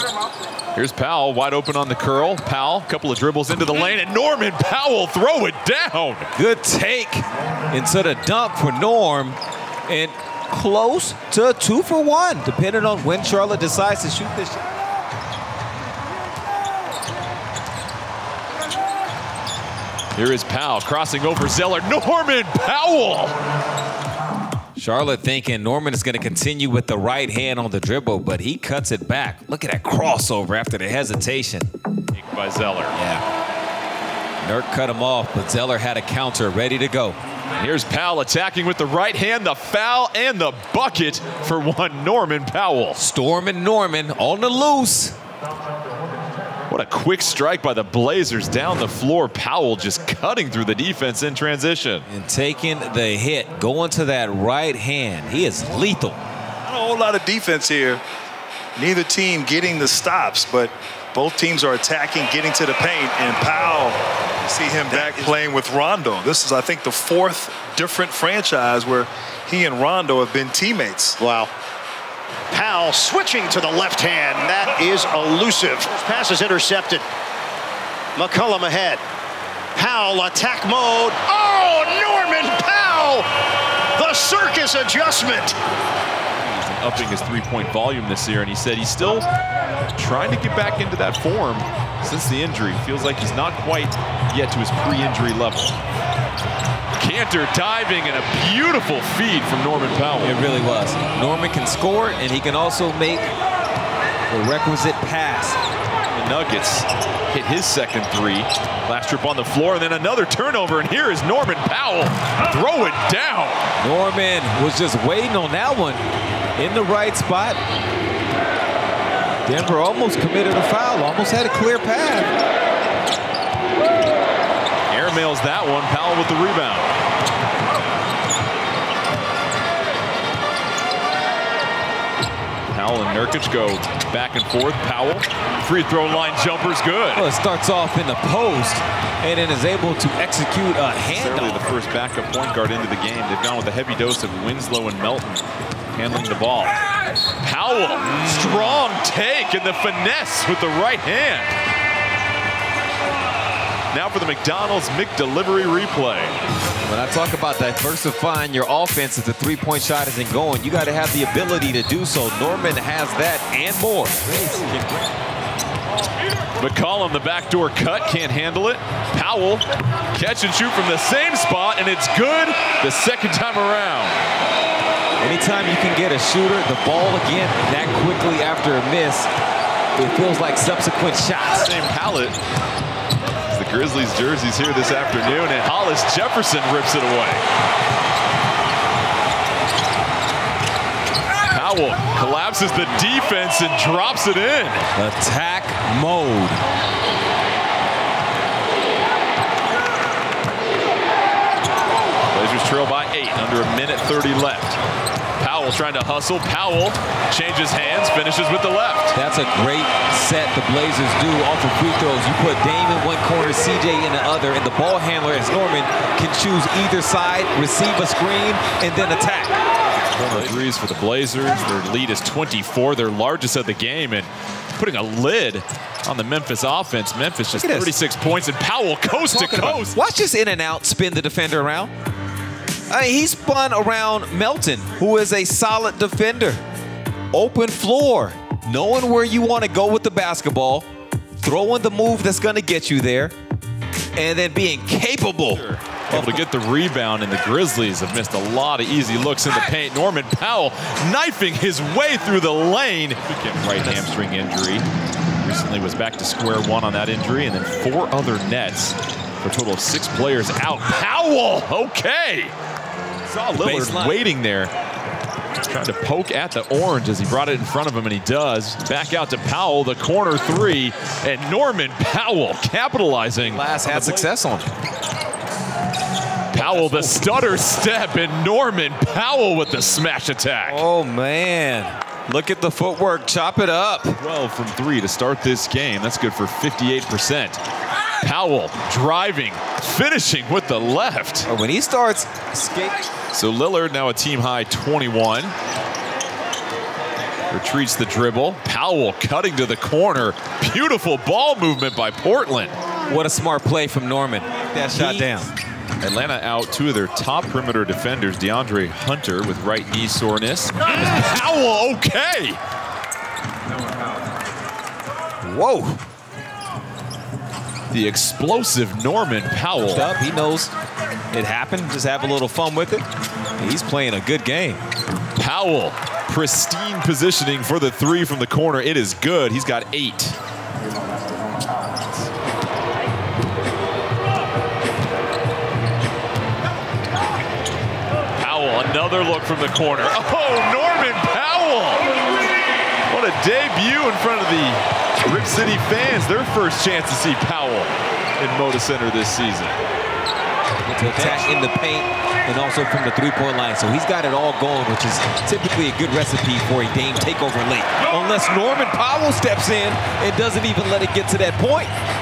Here's Powell, wide open on the curl. Powell, couple of dribbles into the lane, and Norman Powell throw it down. Good take into the dunk for Norm, and close to a two for one, depending on when Charlotte decides to shoot this. Here is Powell crossing over Zeller. Norman Powell Charlotte thinking Norman is going to continue with the right hand on the dribble, but he cuts it back. Look at that crossover after the hesitation. By Zeller. Yeah. Nurk cut him off, but Zeller had a counter ready to go. Here's Powell attacking with the right hand, the foul, and the bucket for one Norman Powell. Storm and Norman on the loose. What a quick strike by the Blazers down the floor. Powell just cutting through the defense in transition. And taking the hit, going to that right hand. He is lethal. Not a whole lot of defense here. Neither team getting the stops, but both teams are attacking, getting to the paint, and Powell, you see him back playing with Rondo. This is, I think, the fourth different franchise where he and Rondo have been teammates. Wow. Powell switching to the left hand. That is elusive. Pass is intercepted. McCollum ahead. Powell attack mode. Oh, Norman Powell! The circus adjustment. Upping his three-point volume this year, and he said he's still trying to get back into that form since the injury. Feels like he's not quite yet to his pre-injury level. Kanter diving and a beautiful feed from Norman Powell. It really was. Norman can score, and he can also make the requisite pass. The Nuggets hit his second three. Last trip on the floor, and then another turnover, and here is Norman Powell. Throw it down. Norman was just waiting on that one in the right spot. Denver almost committed a foul, almost had a clear path. Airmails that one. Powell with the rebound. Powell and Nurkic go back and forth. Powell, free throw line jumper's good. Well, it starts off in the post and then is able to execute a Certainly handoff. the first backup point guard into the game. They've gone with a heavy dose of Winslow and Melton handling the ball. Powell, strong take and the finesse with the right hand. Now for the McDonald's McDelivery replay. When I talk about diversifying your offense if the three-point shot isn't going, you got to have the ability to do so. Norman has that and more. McCollum, the backdoor cut, can't handle it. Powell, catch and shoot from the same spot, and it's good the second time around. Anytime you can get a shooter the ball again that quickly after a miss, it feels like subsequent shots. Same palette. The Grizzlies jerseys here this afternoon, and Hollis Jefferson rips it away. Powell collapses the defense and drops it in. Attack mode. Blazers trail by eight, under a minute 30 left. Powell trying to hustle. Powell changes hands, finishes with the left. That's a great set the Blazers do off of free throws. You put Dame in one corner, CJ in the other, and the ball handler, as Norman, can choose either side, receive a screen, and then attack. Corner threes for the Blazers. Their lead is 24, their largest of the game, and putting a lid on the Memphis offense. Memphis just Look at this. 36 points, and Powell coast to Talking about- Watch this in and out, spin the defender around. I mean, he spun around Melton, who is a solid defender. Open floor, knowing where you want to go with the basketball, throwing the move that's going to get you there, and then being capable. Able to get the rebound, and the Grizzlies have missed a lot of easy looks in the paint. Norman Powell knifing his way through the lane. Right hamstring injury. Recently was back to square one on that injury, and then four other nets for a total of six players out. Powell, okay. Saw Lillard Baseline. waiting there. Trying to poke at the orange as he brought it in front of him, and he does. Back out to Powell, the corner three, and Norman Powell capitalizing. Last had success on him. Powell, the stutter step, and Norman Powell with the smash attack. Oh, man. Look at the footwork. Chop it up. 12 from three to start this game. That's good for 58%. Powell driving, finishing with the left. Oh, when he starts skating. So Lillard now a team high 21. Retreats the dribble. Powell cutting to the corner. Beautiful ball movement by Portland. What a smart play from Norman. That shot He- down. Atlanta out two of their top perimeter defenders, DeAndre Hunter with right knee soreness. Powell okay. Whoa. The explosive Norman Powell. Up. He knows it happened. Just have a little fun with it. He's playing a good game. Powell, pristine positioning for the three from the corner. It is good. He's got eight. Powell, another look from the corner. Oh, Norman Powell! What a debut in front of the Rip City fans. Their first chance to see Powell in Moda Center this season. To attack in the paint and also from the three-point line. So he's got it all going, which is typically a good recipe for a Dame takeover late. Unless Norman Powell steps in and doesn't even let it get to that point.